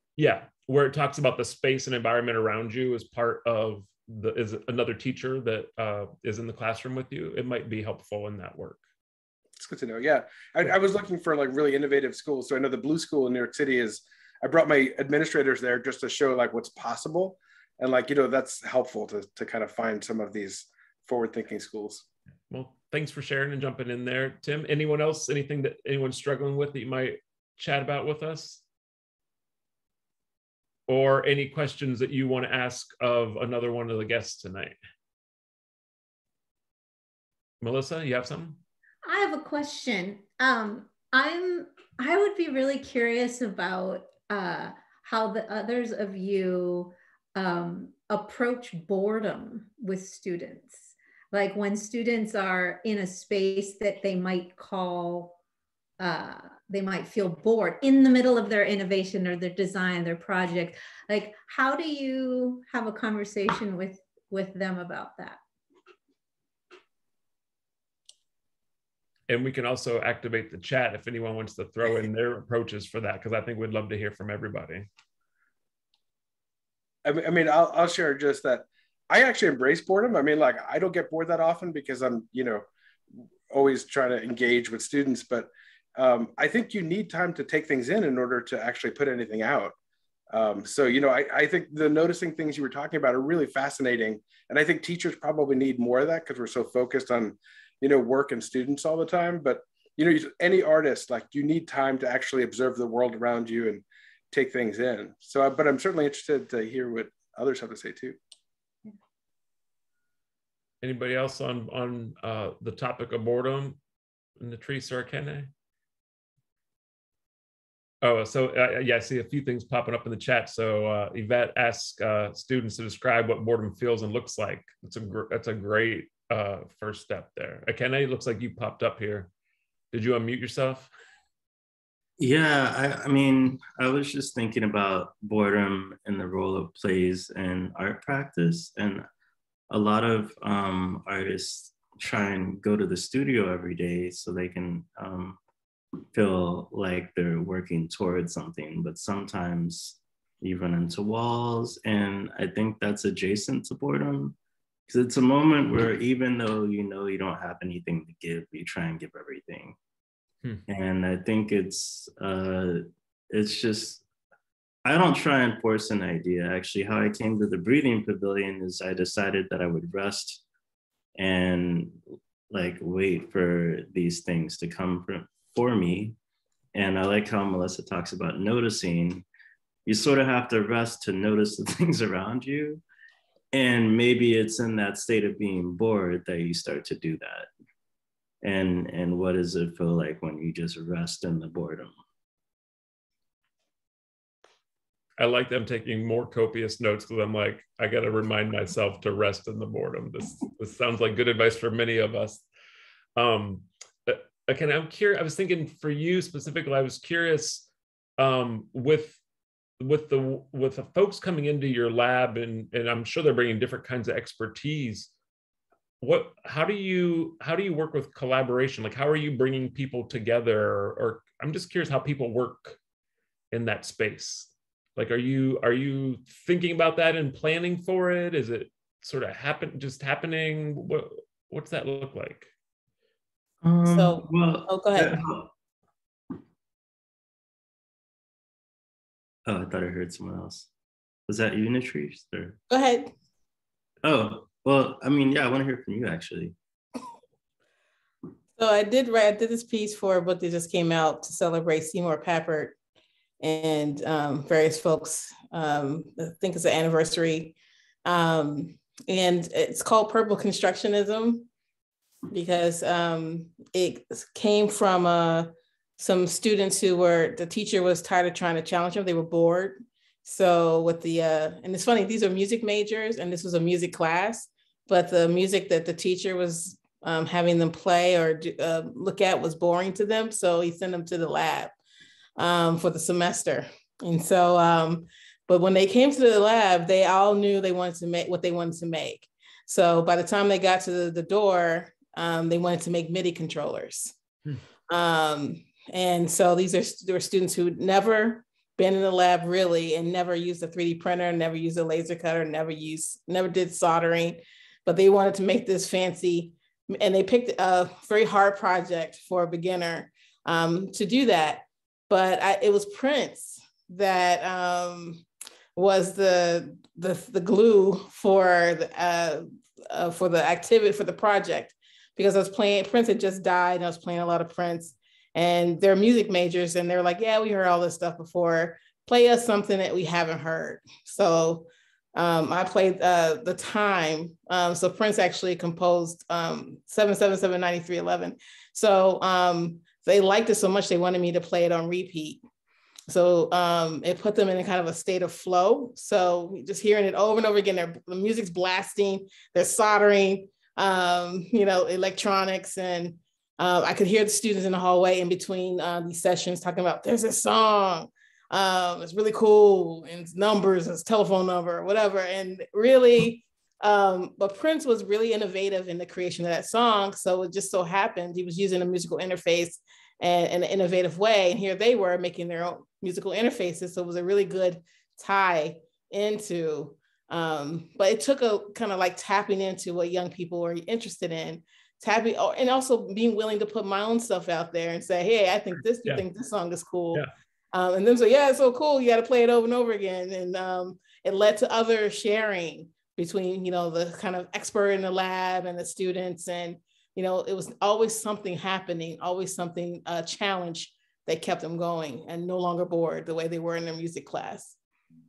Yeah, where it talks about the space and environment around you as part of the, is another teacher that uh, is in the classroom with you, it might be helpful in that work. It's good to know. Yeah, I, I, was looking for like really innovative schools. So I know the Blue School in New York City is. I brought my administrators there just to show like what's possible. and like you know that's helpful to to kind of find some of these forward thinking schools. Well thanks for sharing and jumping in there. Tim anyone else anything that anyone's struggling with that you might chat about with us? Or any questions that you want to ask of another one of the guests tonight? Melissa you have something? I have a question. Um i'm i would be really curious about uh how the others of you um, approach boredom with students. Like when students are in a space that they might call, uh, they might feel bored in the middle of their innovation or their design, their project. Like, how do you have a conversation with with them about that? And we can also activate the chat if anyone wants to throw in their approaches for that, because I think we'd love to hear from everybody. I mean, I'll, I'll share just that I actually embrace boredom. I mean, like I don't get bored that often because I'm, you know, always trying to engage with students. But um, I think you need time to take things in in order to actually put anything out. Um, so, you know, I, I think the noticing things you were talking about are really fascinating. And I think teachers probably need more of that because we're so focused on, you know, work and students all the time. But, you know, any artist, like you need time to actually observe the world around you and take things in. So, but I'm certainly interested to hear what others have to say too. Anybody else on on uh, the topic of boredom Nettrice or Ekene? Oh, so uh, yeah, I see a few things popping up in the chat. So uh, Yvette asks uh, students to describe what boredom feels and looks like. That's a that's a great uh, first step there. Ekene, it looks like you popped up here. Did you unmute yourself? Yeah, I, I, mean, I was just thinking about boredom and the role it plays in art practice. And a lot of um, artists try and go to the studio every day so they can um, feel like they're working towards something. But sometimes you run into walls. And I think that's adjacent to boredom because it's a moment where even though you know you don't have anything to give, you try and give everything. Hmm. And I think it's uh, it's just I don't try and force an idea. Actually, how I came to the breathing pavilion is I decided that I would rest and like wait for these things to come for, for me. And I like how Melissa talks about noticing. You sort of have to rest to notice the things around you. And maybe it's in that state of being bored that you start to do that and and what does it feel like when you just rest in the boredom i like them taking more copious notes because i'm like i got to remind myself to rest in the boredom. This this sounds like good advice for many of us. Um again i'm curious i was thinking for you specifically i was curious um with with the with the folks coming into your lab and and i'm sure they're bringing different kinds of expertise what how do you how do you work with collaboration? Like how are you bringing people together? Or i'm just curious how people work in that space like are you are you thinking about that and planning for it? Is it sort of happen just happening? What what's that look like? Um, so well oh go ahead. oh i thought i heard someone else. Was that you Nettrice, or? Go ahead. Oh well, I mean, yeah, I want to hear from you actually. So I did write, I did this piece for a book that just came out to celebrate Seymour Papert and um, various folks. Um, I think it's an anniversary. Um, and it's called Purple Constructionism because um, it came from uh, some students who were, the teacher was tired of trying to challenge them. They were bored. So with the, uh, and it's funny, these are music majors and this was a music class but the music that the teacher was um, having them play or uh, look at was boring to them. So he sent them to the lab um, for the semester. And so, um, but when they came to the lab, they all knew they wanted to make what they wanted to make. So by the time they got to the, door, um, they wanted to make MIDI controllers. Hmm. Um, and so these are there were students who never been in the lab really and never used a 3D printer, never used a laser cutter, never used, never did soldering but they wanted to make this fancy, and they picked a very hard project for a beginner um, to do that. But I, it was Prince that um, was the the, the glue for the, uh, uh, for the activity for the project because I was playing Prince had just died and I was playing a lot of Prince and they're music majors and they're like, yeah, we heard all this stuff before. Play us something that we haven't heard. So um, I played uh, the time. Um, so Prince actually composed um, 777 So um, they liked it so much they wanted me to play it on repeat. So um, it put them in a kind of a state of flow. So just hearing it over and over again, the music's blasting, they're soldering, um, you know, electronics. And uh, I could hear the students in the hallway in between uh, these sessions talking about there's a song. Um, it's really cool and it's numbers, it's telephone number, whatever. And really, um, but Prince was really innovative in the creation of that song. So it just so happened he was using a musical interface and in an innovative way. And here they were making their own musical interfaces. So it was a really good tie into um, but it took a kind of like tapping into what young people were interested in, tapping, oh, and also being willing to put my own stuff out there and say, hey, I think this, you yeah. think this song is cool. Yeah. Um, and then so, yeah, it's so cool. You got to play it over and over again. And um, it led to other sharing between, you know, the kind of expert in the lab and the students. And, you know, it was always something happening, always something, a uh, challenge that kept them going and no longer bored the way they were in their music class.